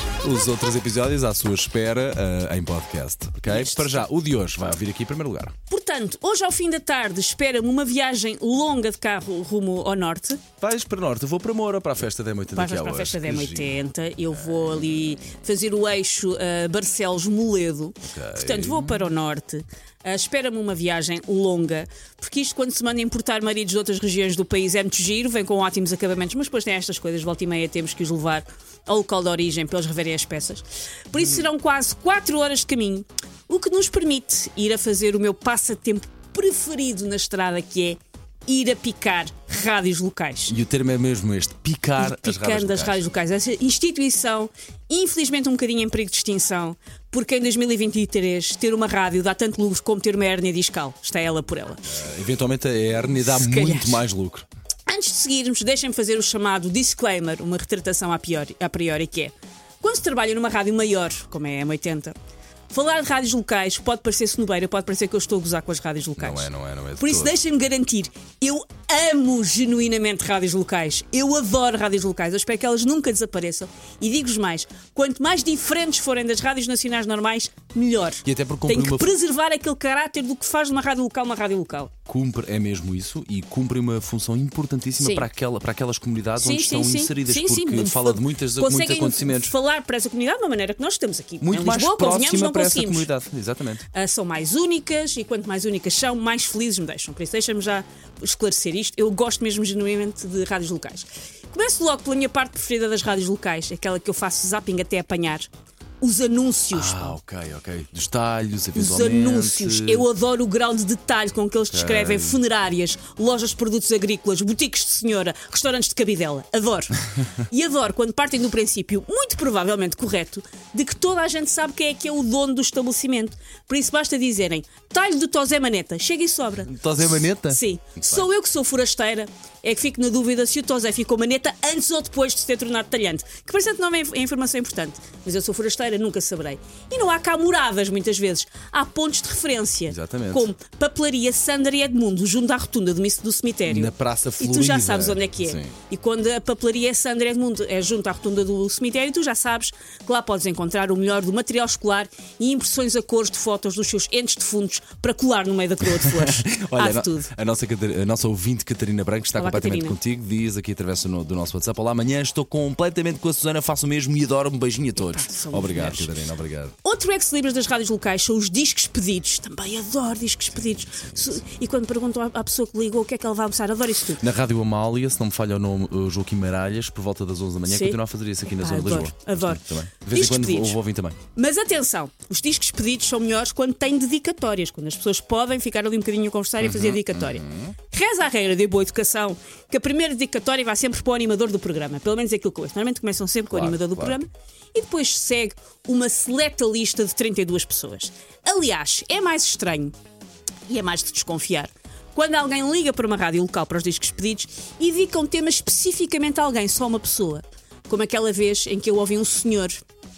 Os outros episódios à sua espera eh, em podcast, ok? Para já, o de hoje vai ouvir aqui em primeiro lugar. Portanto, hoje ao fim da tarde espera-me uma viagem longa de carro rumo ao norte. Vais para norte, eu vou para Moura, para a festa da M80 Vais a para a festa da Que giro. M80. Eu vou ali fazer o eixo uh, Barcelos-Moledo. Portanto, vou para o norte. Uh, espera-me uma viagem longa, porque isto, quando se manda importar maridos de outras regiões do país, é muito giro, vem com ótimos acabamentos, mas depois tem estas coisas, volta e meia temos que os levar ao local de origem para eles reverem as peças. Por isso serão quase 4 horas de caminho, o que nos permite ir a fazer o meu passatempo preferido na estrada, que é ir a picar rádios locais. E o termo é mesmo este: picar as picando rádios as rádios locais. Essa instituição, infelizmente, um bocadinho em perigo de extinção, porque em 2023 ter uma rádio dá tanto lucro como ter uma hérnia discal. Está ela por ela. Eventualmente a hérnia dá Se muito calhar. mais lucro. Antes de seguirmos, deixem-me fazer o chamado disclaimer, uma retratação a priori, a priori, que é quando se trabalha numa rádio maior, como é a M80, falar de rádios locais pode parecer sonobeira, pode parecer que eu estou a gozar com as rádios locais. Não é, não é, não é. Por isso, deixem-me garantir, eu amo genuinamente rádios locais. Eu adoro rádios locais. Eu espero que elas nunca desapareçam. E digo-vos mais: quanto mais diferentes forem das rádios nacionais normais, melhor. E até porque Tem que uma- preservar aquele caráter do que faz de uma rádio local uma rádio local. Cumpre, é mesmo isso, e cumpre uma função importantíssima Sim. para, aquela, para aquelas comunidades Sim, onde sim, estão inseridas, porque fala de muitas, muitos acontecimentos. falar para essa comunidade de uma maneira que nós estamos aqui. Muito em mais Lisboa, próxima não para essa comunidade. Exatamente. Ah, são mais únicas e quanto mais únicas são, mais felizes me deixam. Por isso, deixa-me já esclarecer isto. Eu gosto mesmo genuinamente de rádios locais. Começo logo pela minha parte preferida das rádios locais, aquela que eu faço zapping até apanhar. Os anúncios. Ah, ok, ok. Dos talhos, Os anúncios. Eu adoro o grau de detalhe com que eles descrevem funerárias, lojas de produtos agrícolas, boutiques de senhora, restaurantes de cabidela. Adoro. e adoro quando partem do princípio, muito provavelmente correto, de que toda a gente sabe quem é que é o dono do estabelecimento. Por isso basta dizerem talho do Tosé Maneta, chega e sobra. Tosé Maneta? Sim. Muito Sou eu que sou forasteira, é que fico na dúvida se o Tosé ficou maneta antes ou depois de se ter tornado talhante. Que parece que não é é informação importante, mas eu sou forasteira, nunca saberei. E não há cá moradas, muitas vezes. Há pontos de referência. Exatamente. Como Papelaria Sandra e Edmundo, junto à rotunda do, do cemitério. Na Praça E tu já Florida. sabes onde é que é. Sim. E quando a Papelaria Sandra e Edmundo é junto à rotunda do cemitério, tu já sabes que lá podes encontrar o melhor do material escolar e impressões a cores de fotos dos seus entes defuntos para colar no meio da coroa de flores. Olha, a, de no- tudo. a nossa, a nossa ouvinte Catarina Branco está Olá, completamente contigo. Diz aqui através do, no- do nosso WhatsApp: Olá, amanhã estou completamente com a Susana, faço o mesmo e adoro. Um beijinho a todos. somos Obrigado. Catarina, obrigado. Outro ex-libras das rádios locais são os discos pedidos. Também adoro discos pedidos. E quando perguntam à- pessoa que ligou o que é que ela vai almoçar, adoro isso tudo. Na Rádio Amália, se não me falha o nome, o Joaquim Maralhas, por volta das 11 da manhã, Sim. continua a fazer isso aqui na Epá, zona de adoro, Lisboa. adoro. Também. De vez em Discos quando pedidos. vou, ouvir também. Mas atenção, os discos pedidos são melhores quando têm dedicatórias, quando as pessoas podem ficar ali um bocadinho a conversar e Uhum, fazer dedicatória. Reza a regra de boa educação que a primeira dedicatória vai sempre para o animador do programa. Pelo menos é aquilo que eu ouço. Normalmente começam sempre com o Claro, animador do claro. programa e depois segue uma seleta lista de 32 pessoas. Aliás, é mais estranho e é mais de desconfiar. Quando alguém liga para uma rádio local para os discos pedidos e dedica um tema especificamente a alguém, só uma pessoa. Como aquela vez em que eu ouvi um senhor